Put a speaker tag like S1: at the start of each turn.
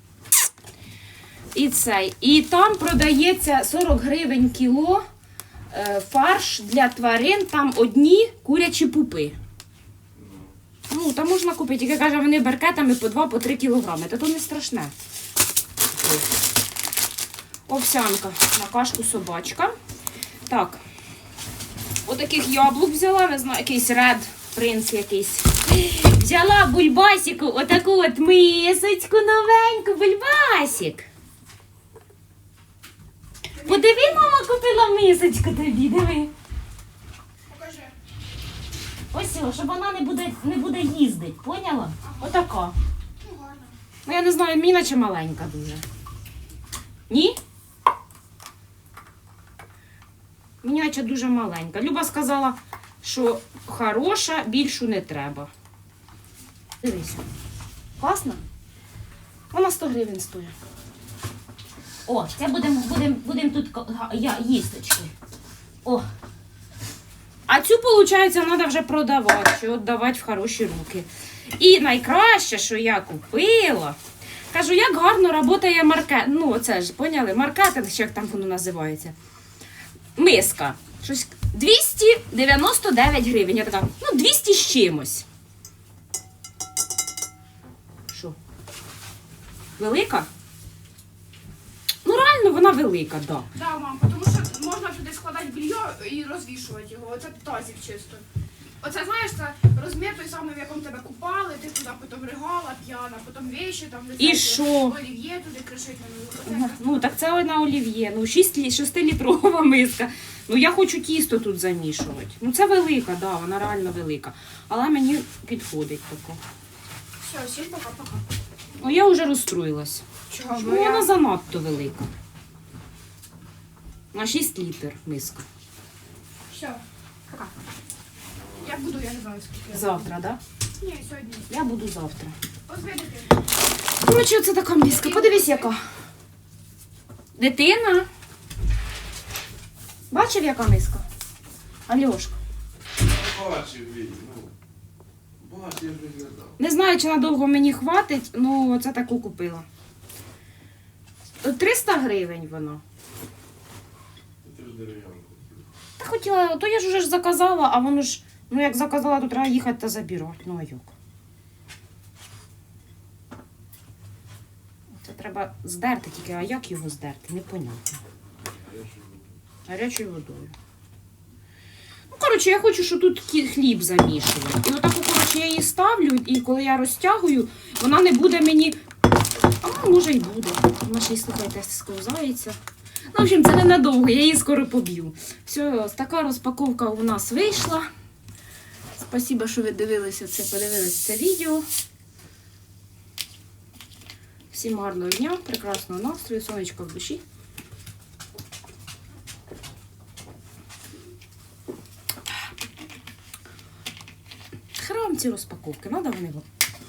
S1: І цей. І там продається 40 гривень кіло е, фарш для тварин, там одні курячі пупи. Ну, там можна купити, тільки каже, вони баркетами по 2-3 кілограми. Та то не страшне. Овсянка на кашку собачка. Так. Отаких яблук взяла, не знаю, якийсь ред принц якийсь. Взяла бульбасику, отаку от мисочку новеньку, бульбасик. Подиви, мама купила мисочку тобі, диви.
S2: Покажи.
S1: Ось, щоб вона не буде, не буде їздити, поняла? Отака.
S2: Ну.
S1: Ну, я не знаю, мені наче маленька дуже. Ні? Мені наче дуже маленька. Люба сказала, що хороша, більшу не треба. Дивися. Класно? Вона 100 гривень стоїть. О, це будемо будем, будем тут їсточки. О. А цю, виходить, треба вже продавати, чи віддавати в хороші руки. І найкраще, що я купила, кажу, як гарно працює маркетинг. Ну, це ж поняли, маркетинг, як там воно називається. Миска. Щось 299 гривень. Я така, ну 200 з чимось. Що? Велика? Реально, вона велика, так. Да.
S2: Да, мам, тому що можна сюди складати більйо і розвішувати його. Оце тазик чисто. Оце знаєш, це розмір той самий, в якому тебе купали, ти туди потім ригала, п'яна, потім вещі там
S1: І що?
S2: Олів'є туди кришить на нього.
S1: Ну, так це одна олів'є. Ну, 6-літрова миска. Ну, я хочу тісто тут замішувати. Ну, це велика, да, вона реально велика. Але мені підходить тако.
S2: Все, всім пока-пока.
S1: Ну, я вже розстроїлась.
S2: Чого?
S1: Ну, вона занадто велика. На 6 літр миска.
S2: Все, пока. Я буду, я не знаю скільки.
S1: Завтра, да?
S2: Ні, сьогодні.
S1: Я буду завтра.
S2: Ось видите.
S1: Коротше, це така миска. Подивись, яка. Дитина. Бачив, яка миска? Альошка.
S3: Бачив він, ну. Бачив, я ж виглядав.
S1: Не знаю, чи надовго мені хватить, ну оце таку купила. 300 гривень воно. Та хотіла, то я ж уже ж заказала, а воно ж, ну як заказала, то треба їхати та забирати. Ну а як? Це треба здерти тільки, а як його здерти? Непонятно. Гарячою водою. Ну, коротше, я хочу, щоб тут хліб замішувати. І отаку, коротше, я її ставлю, і коли я розтягую, вона не буде мені. А може й буде. Вона ще й, слухайте, сковзається. Ну, в общем, це ненадовго, я її скоро поб'ю. Все, така розпаковка у нас вийшла. Спасибо, що ви дивилися це, подивилися це відео. Всім гарного дня, прекрасного настрою, сонечка в душі. Храм ці розпаковки, надо вони вам.